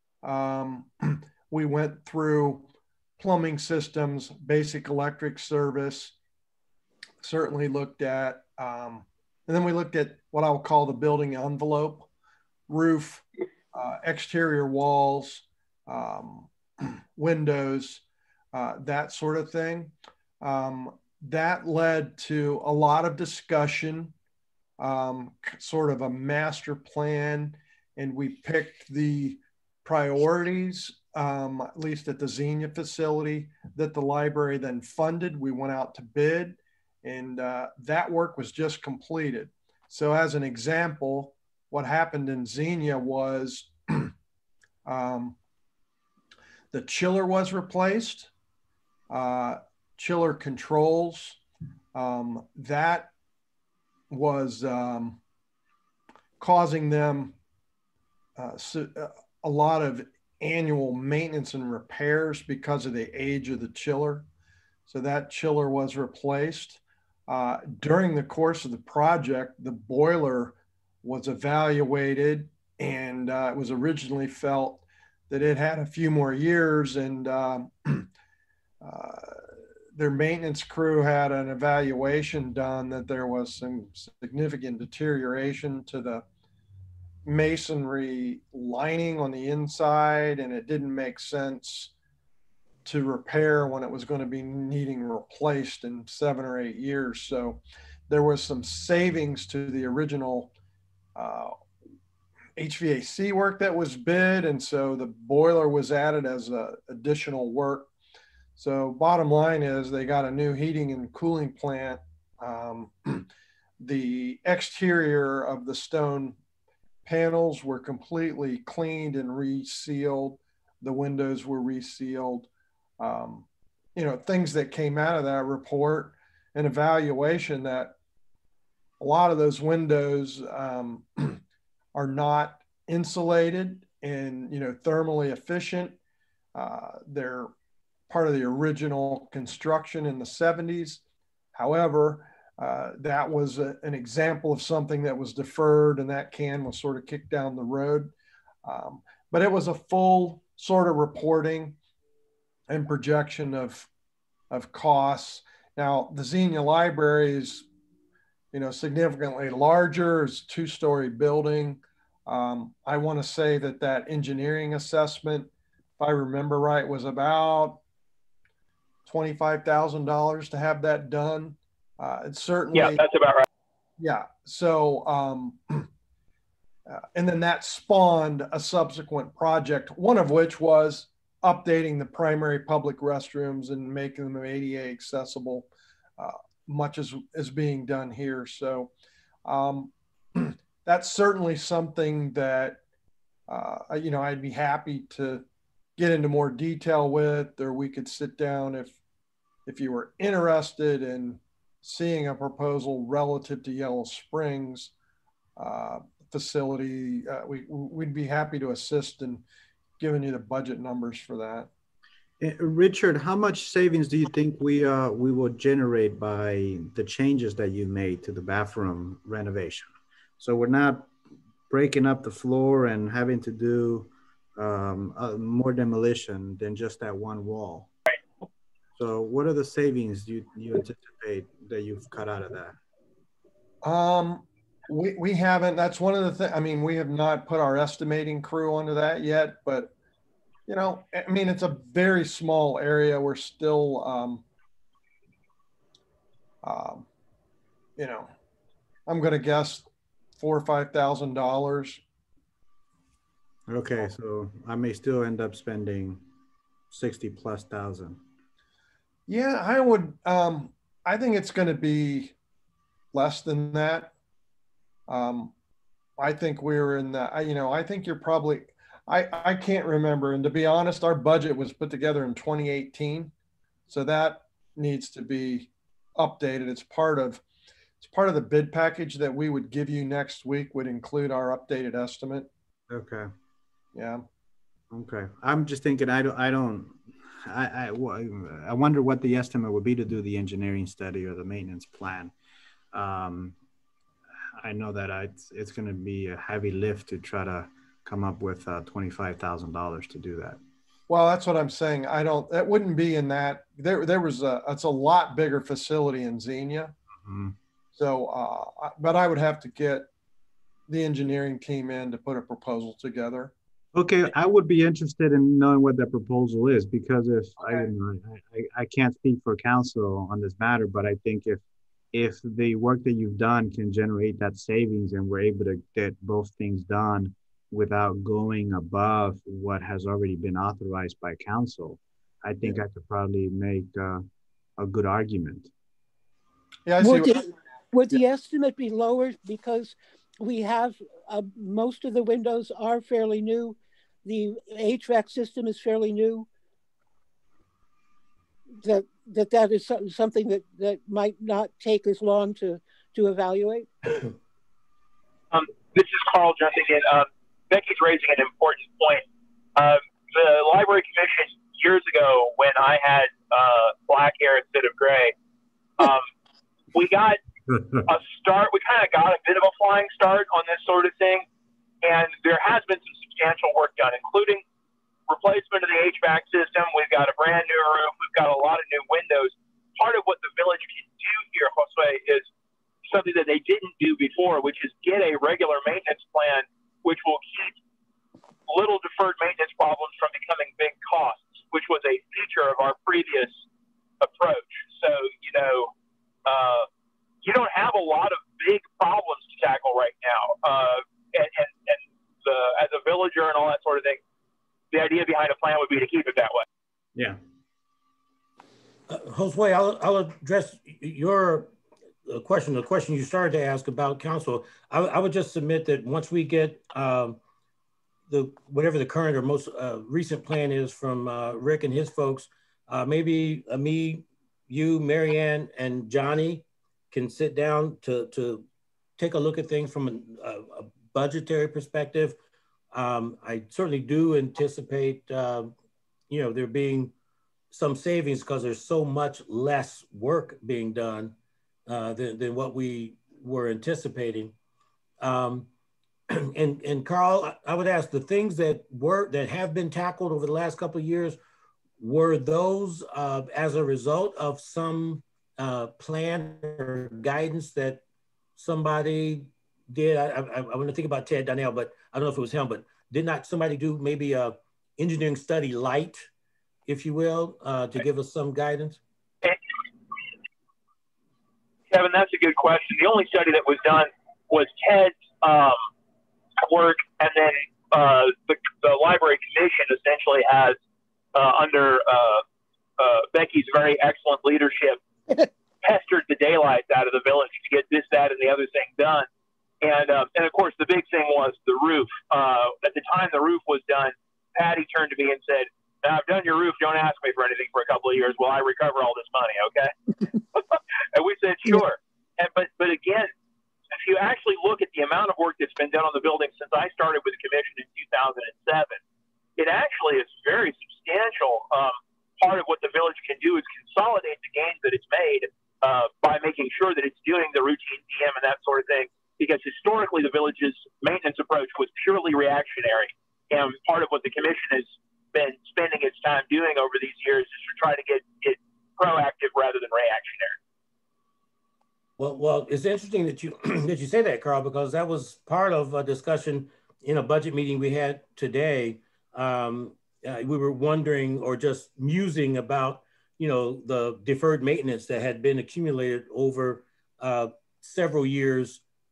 We went through plumbing systems, basic electric service, certainly looked at, um, and then we looked at what I'll call the building envelope roof, uh, exterior walls, um, windows, uh, that sort of thing. Um, that led to a lot of discussion, um, sort of a master plan, and we picked the priorities, um, at least at the Xenia facility, that the library then funded. We went out to bid, And uh, that work was just completed. So, as an example, what happened in Xenia was um, the chiller was replaced, uh, chiller controls. Um, that was um, causing them uh, uh, a lot of annual maintenance and repairs because of the age of the chiller. So that chiller was replaced. Uh, during the course of the project, the boiler was evaluated and uh, it was originally felt that it had a few more years and um, uh, their maintenance crew had an evaluation done that there was some significant deterioration to the masonry lining on the inside and it didn't make sense to repair when it was going to be needing replaced in seven or eight years so there was some savings to the original uh, HVAC work that was bid, and so the boiler was added as a additional work. So bottom line is they got a new heating and cooling plant. Um, the exterior of the stone panels were completely cleaned and resealed. The windows were resealed. Um, you know, things that came out of that report and evaluation that a lot of those windows um, are not insulated and you know thermally efficient. Uh, they're part of the original construction in the 70s. However, uh, that was a, an example of something that was deferred and that can was sort of kicked down the road. Um, but it was a full sort of reporting and projection of, of costs. Now, the Xenia Library is, you know, significantly larger. It's a two-story building. Um, I want to say that that engineering assessment, if I remember right, was about $25,000 to have that done. Uh, it's certainly. Yeah, that's about right. Yeah. So, um, uh, and then that spawned a subsequent project, one of which was updating the primary public restrooms and making them ADA accessible, uh, much as is being done here. So, um, that's certainly something that uh, you know I'd be happy to get into more detail with, or we could sit down if if you were interested in seeing a proposal relative to Yellow Springs uh, facility. Uh, we we'd be happy to assist in giving you the budget numbers for that. Eh, Richard, how much savings do you think we uh, we will generate by the changes that you made to the bathroom renovation? So we're not breaking up the floor and having to do um, uh, more demolition than just that one wall. So what are the savings you, you anticipate that you've cut out of that? Um, we, we haven't, that's one of the things, I mean, we have not put our estimating crew onto that yet, but you know, I mean, it's a very small area. We're still, um, um, you know, I'm going to guess four or five thousand dollars. Okay, so I may still end up spending sixty plus thousand. Yeah, I would. Um, I think it's going to be less than that. Um, I think we're in the. You know, I think you're probably. I I can't remember, and to be honest, our budget was put together in 2018, so that needs to be updated. It's part of it's part of the bid package that we would give you next week would include our updated estimate. Okay. Yeah. Okay. I'm just thinking, I don't, I don't, I, I, I wonder what the estimate would be to do the engineering study or the maintenance plan. Um, I know that I, it's, it's going to be a heavy lift to try to come up with uh, $25,000 to do that. Well, that's what I'm saying. I don't, that wouldn't be in that. There, there was a, it's a lot bigger facility in Xenia. Mm-hmm. So, uh, but I would have to get the engineering team in to put a proposal together. Okay, I would be interested in knowing what that proposal is because if okay. I, I, I can't speak for council on this matter, but I think if if the work that you've done can generate that savings and we're able to get both things done without going above what has already been authorized by council, I think yeah. I could probably make uh, a good argument. Yeah, I see. Would what- the, would the estimate be lower because we have, uh, most of the windows are fairly new? The HVAC system is fairly new? That, that that is something that, that might not take as long to, to evaluate? Um, this is Carl jumping in. Um, Becky's raising an important point. Um, the Library Commission years ago, when I had uh, black hair instead of gray, um, we got a start. We kind of got a bit of a flying start on this sort of thing, and there has been some substantial work done, including replacement of the HVAC system. We've got a brand new roof. We've got a lot of new windows. Part of what the village can do here, Josue, is something that they didn't do before, which is get a regular maintenance plan, which will keep little deferred maintenance problems from becoming big costs, which was a feature of our previous approach. So, you know, uh, you don't have a lot of big problems to tackle right now. Uh, and, and, and the, as a villager and all that sort of thing, the idea behind a plan would be to keep it that way. Yeah. Josue, I'll, I'll address your uh, question, the question you started to ask about council. I, I would just submit that once we get um, the whatever the current or most uh, recent plan is from uh, Rick and his folks, uh, maybe uh, me, you, Marianne, and Johnny can sit down to to take a look at things from a, a budgetary perspective. Um, I certainly do anticipate, uh, you know, there being some savings because there's so much less work being done uh, than, than what we were anticipating. Um, and and Carl, I would ask the things that were that have been tackled over the last couple of years, were those uh, as a result of some uh, plan or guidance that somebody did? I, I, I want to think about Ted Donnell, but I don't know if it was him, but did not somebody do maybe a engineering study light, if you will, uh, to give us some guidance? Kevin, that's a good question. The only study that was done was Ted's um, work, and then uh, the, the library commission essentially has, uh, under uh, uh Becky's very excellent leadership, pestered the daylights out of the village to get this, that, and the other thing done. And uh, and of course, the big thing was the roof. Uh, at the time the roof was done, Patty turned to me and said, "I've done your roof. Don't ask me for anything for a couple of years while I recover all this money." Okay. and we said, "Sure." And but but again, if you actually look at the amount of work that's been done on the building since I started with the commission in 2007, it actually is very substantial. Um, part of what the village can do is consolidate the gains that it's made uh, by making sure that it's doing the routine DM and that sort of thing. Because historically, the village's maintenance approach was purely reactionary, and part of what the commission has been spending its time doing over these years is to try to get it proactive rather than reactionary. Well, well, it's interesting that you that you say that, Carl, because that was part of a discussion in a budget meeting we had today. Um, uh, we were wondering or just musing about, you know, the deferred maintenance that had been accumulated over uh, several years